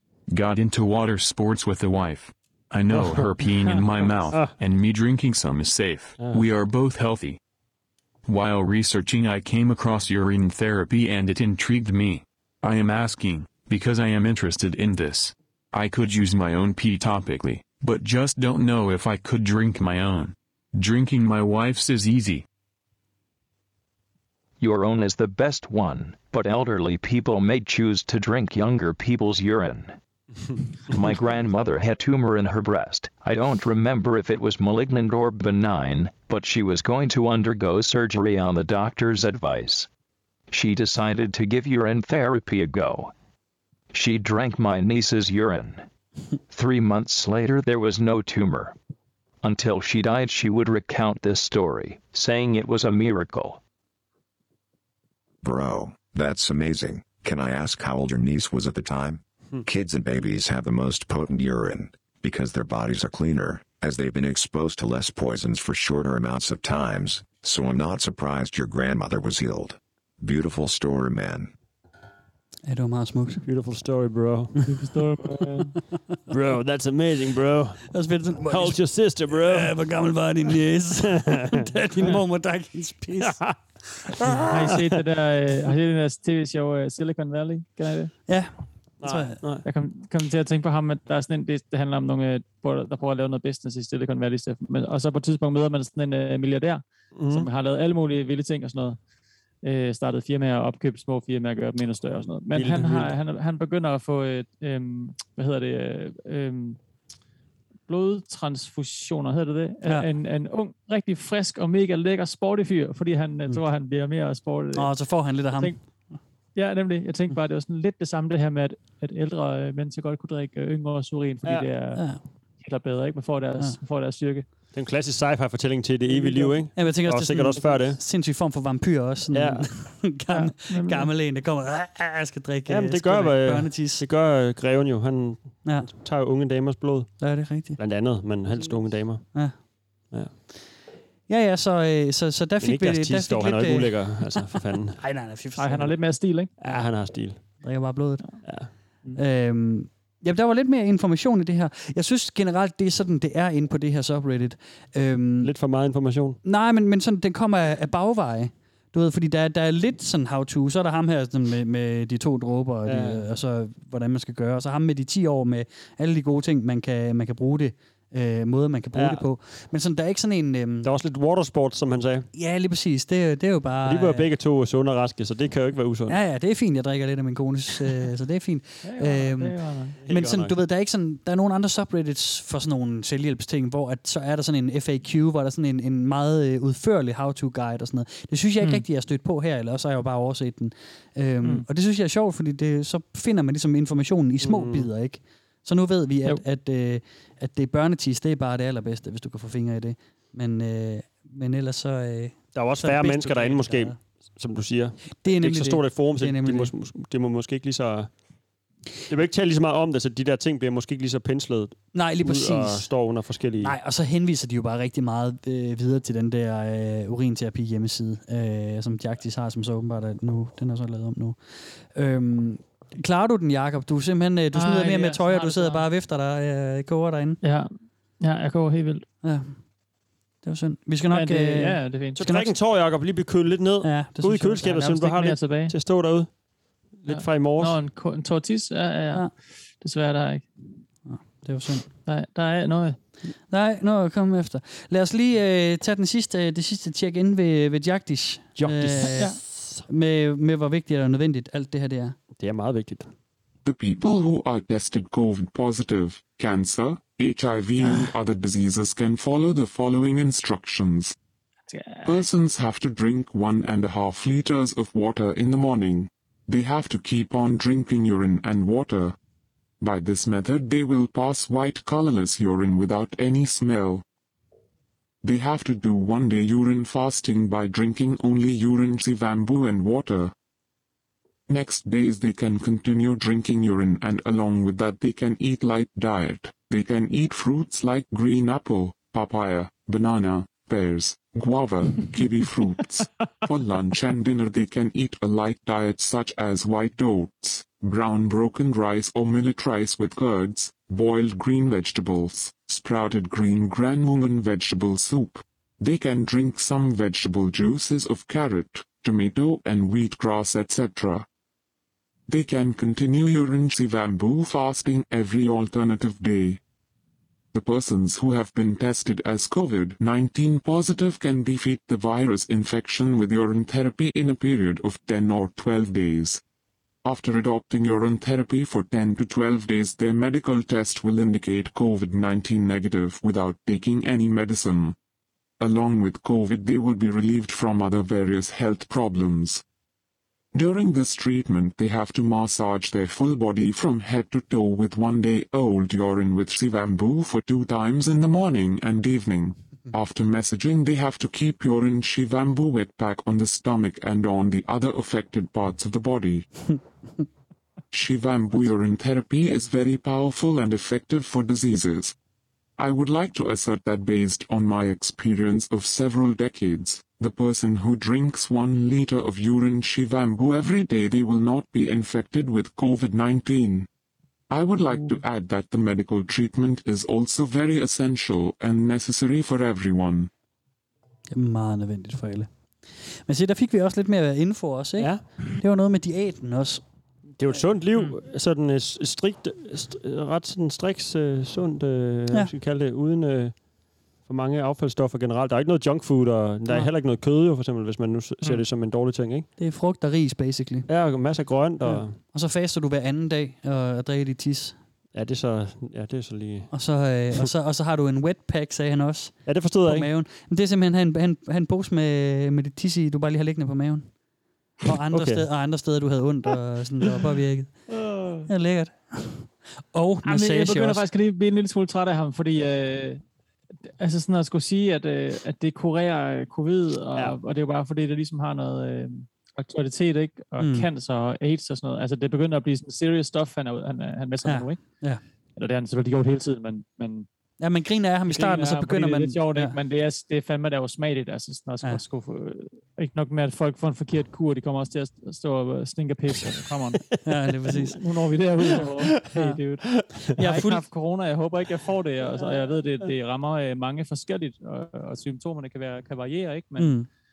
Got into water sports with the wife. I know her peeing in my mouth, and me drinking some is safe. We are both healthy. While researching, I came across urine therapy and it intrigued me. I am asking, because I am interested in this. I could use my own pee topically, but just don't know if I could drink my own. Drinking my wife's is easy. Your own is the best one, but elderly people may choose to drink younger people's urine. My grandmother had tumor in her breast. I don't remember if it was malignant or benign, but she was going to undergo surgery on the doctor's advice. She decided to give urine therapy a go. She drank my niece's urine. Three months later, there was no tumor. Until she died, she would recount this story, saying it was a miracle. Bro, that's amazing. Can I ask how old your niece was at the time? Kids and babies have the most potent urine because their bodies are cleaner, as they've been exposed to less poisons for shorter amounts of times. So I'm not surprised your grandmother was healed. Beautiful story, man. ja, det var meget smukt. Beautiful story, bro. bro, that's amazing, bro. Og så bliver det sådan, hvor, Hold your sister, bro. ja, hvor gammel var din næse? da din mormor drak hendes pis. Har Ah. I set det der, øh, har I set det der tv-show øh, Silicon Valley? Kan I det? ja, det tror jeg. nej. Jeg kom, kom til at tænke på ham, at der er sådan en, det, det handler om nogle, øh, bor- der prøver at lave noget business i Silicon Valley. Steffen. Men, og så på et tidspunkt møder man sådan en øh, milliardær, Mhm. mm. som har lavet alle mulige vilde ting og sådan noget. Øh, startet firmaer og opkøbt små firmaer og gør dem endnu større og sådan noget. Men Vildt, han, har, vildt. han, han begynder at få, øh, øh, hvad hedder det, øh, øh, blodtransfusioner, hedder det det? Ja. Ja. En, en ung, rigtig frisk og mega lækker sporty fyr, fordi han øh, tror, han bliver mere sportet. Mm. Nå, så får han lidt af ham. Mm. Tænk- Ja, nemlig. Jeg tænkte bare, det var sådan lidt det samme det her med, at, at ældre øh, mennesker godt kunne drikke øh, yngre urin, fordi Ja. ja. det er Ja. heller bedre, ikke? Man får deres, Ja. ja. man får deres styrke. Det er en klassisk sci-fi-fortælling til det evige liv, ikke? Ja, men jeg tænker også, Og det er sikkert også før det. sindssyg form for vampyr også. Sådan Ja. en gammel, nemlig. gammel en, der kommer og jeg skal drikke Jamen, øh, det skal gør, drikke hvad- børnetis. Det gør øh, greven jo. Han Ja, tager jo unge damers blod, ja, det er rigtigt. blandt andet, men helst unge damer. Ja, ja, så, øh, så, så der Men fik ikke vi... deres tis, dog. Han er jo lidt, ikke øh, ulækker, altså, for fanden. Nej, nej, nej. fy for Nej, han har satan. lidt mere stil, ikke? Ja, han har stil. drikker bare blodet. Ja. Mm. Ja. Øhm, jamen, der var lidt mere information i det her. Jeg synes generelt, det er sådan, det er inde på det her subreddit. Øhm, Lidt for meget information. Nej, men, men sådan, den kommer af, af bagveje. Du ved, fordi der, er- der er lidt sådan how-to. Så er der ham her sådan med, med de to dråber, og, ja. de, øh, Ja. og så hvordan man skal gøre. Og så ham med de 10 år med alle de gode ting, man kan, man kan bruge det. Øh, måder, man kan bruge ja. Ja. det på. Men sådan, der er ikke sådan en... Øhm, Der er også lidt watersport, som han sagde. ja, lige præcis. Det, det er jo bare... Og de var jo begge to sunde og raske, så det kan jo ikke være usundt. Ja, ja, det er fint. Jeg drikker lidt af min kones, øh, så det er fint. Øhm, Det var, Helt Men godt sådan, nok. du ved, der er ikke sådan, der er nogle andre subreddits for sådan nogle selvhjælpsting, hvor at, så er der sådan en FAQ, hvor der er sådan en, en meget øh, udførlig how-to-guide og sådan noget. Det synes jeg ikke mm. Mm. rigtig, jeg er stødt på her, eller også har jeg jo bare overset den. Øhm, mm. Mm. Og det synes jeg er sjovt, fordi det, så finder man ligesom informationen i små mm. Mm. bidder, ikke? Så nu ved vi, at, Jo. at, øh, at det er børnetis, det er bare det allerbedste, hvis du kan få fingre i det. Men, øh, men ellers så... Øh, Der er jo også så er det færre bedst, mennesker du kan, derinde måske, der er. som du siger. det er Det er nemlig ikke så stort det. et forum, så Det er det, nemlig det, må, det må måske ikke lige så... Det vil ikke tale lige så meget om det, så de der ting bliver måske ikke lige så penslet Nej, lige præcis. Ud og står under forskellige... Nej, og så henviser de jo bare rigtig meget øh, videre til den der øh, urinterapi hjemmeside, øh, som Jagtis har, som så åbenbart er nu. Den er så lavet om nu. Øhm, klarer du den, Jakob? Du, er simpelthen, øh, du smider Ej, mere ja, med tøj, og snart du er sidder snart. bare og vifter dig, øh, koger derinde. Ja. ja, jeg går helt vildt. Ja. Det var synd. Vi skal nok... øh, Men det- ja, det er fint. Så Skal drik nok- en tår, Jacob, og lige blive kølet lidt ned. Ja, Gå ud i køleskabet, så du har lidt tilbage. til at stå derude. Lidt Ja. fra i morges. Nå, en, ko- en tortis? Ja, ja, ja. Desværre, der er ikke. Det var synd. Der, der er noget. Nej, nå, kom efter. Lad os lige øh, tage den sidste, det sidste tjek ind ved, ved Jagdish. Jagdish. ja. med, med, hvor vigtigt og nødvendigt alt det her det er. Det er meget vigtigt. The people who are tested COVID positive, cancer, HIV, and other diseases can follow the following instructions. uh, Persons have to drink one and a half liters of water in the morning. They have to keep on drinking urine and water. By this method, they will pass white colorless urine without any smell. They have to do one day urine fasting by drinking only urine, chivambu, and water. Next days they can continue drinking urine and along with that they can eat light diet. They can eat fruits like green apple, papaya, banana, pears, guava, kiwi fruits. For lunch and dinner they can eat a light diet such as white oats, brown broken rice or millet rice with curds, boiled green vegetables, sprouted green granumen vegetable soup. They can drink some vegetable juices of carrot, tomato and wheatgrass etc. They can continue urine sivambu fasting every alternative day. The persons who have been tested as COVID-19 positive can defeat the virus infection with urine therapy in a period of 10 or 12 days. After adopting urine therapy for 10 to 12 days, their medical test will indicate COVID-19 negative without taking any medicine. Along with COVID, they will be relieved from other various health problems. During this treatment, they have to massage their full body from head to toe with one day old urine with Shivambu for two times in the morning and evening. After messaging, they have to keep urine Shivambu wet pack on the stomach and on the other affected parts of the body. Shivambu urine therapy is very powerful and effective for diseases. I would like to assert that based on my experience of several decades, the person who drinks 1 liter of urine Shivambu every day they will not be infected with COVID-19. I would like to add that the medical treatment is also very essential and necessary for everyone. Det er meget nødvendigt for alle. Men se, der fik vi også lidt mere info også, ikke? Ja. Det var noget med diæten også. Det er jo et sundt liv. Mm. Sådan øh, s- strikt, st- ret sådan striks øh, sundt, øh, ja. skal vi kalde det, uden øh, for mange affaldsstoffer generelt. Der er ikke noget junk food, og der er Nej. heller ikke noget kød, jo, for eksempel, hvis man nu s- ser Mm. det som en dårlig ting. Ikke? Det er frugt og ris, basically. Ja, og masser af grønt. Og, Ja. Og så faster du hver anden dag og, og drikker dit tis. ja. det er så, ja, det er så lige... Og så, øh, og, så, og så har du en wetpack, sagde han også. Ja, det forstod på jeg ikke. Maven. Men det er simpelthen han, han, han pose med, med dit tis i, du bare lige har liggende på maven. Og andre, Okay. okay. steder, og andre steder, du havde ondt og sådan, der var påvirket. Øh. Det er lækkert. Og Jamen, massage jeg begynder også. faktisk at lige blive en lille smule træt af ham, fordi øh, altså sådan at skulle sige, at, øh, at det kurerer øh, covid, og, ja. og det er jo bare fordi, det ligesom har noget øh, aktualitet, ikke? Og Mm. mm. cancer og aids og sådan noget. Altså det begynder at blive sådan serious stuff, han er, ude- han, er- han er med sig Ja. ja. nu, ikke? Ja. Eller det har han selvfølgelig gjort hele tiden, men... men Ja, man griner af ham i det starten, griner og så af ham, fordi begynder Det er man... lidt sjovt, ja. men det er, det er fandme, der er jo smageligt, altså sådan at, ja. at skulle, få- øh, ikke nok med, at folk får en forkert kur, de kommer også til at st- stå og øh, stinke pisse, altså, kommer Ja, det er præcis. nu når vi derud. hvor- Hey, dude. Jeg Jeg er har ikke fuld- haft corona, jeg håber ikke, jeg får det. Og, så, og jeg ved, det, det rammer øh, mange forskelligt, og, og symptomerne kan, være, kan variere, ikke? Men Mm. mm.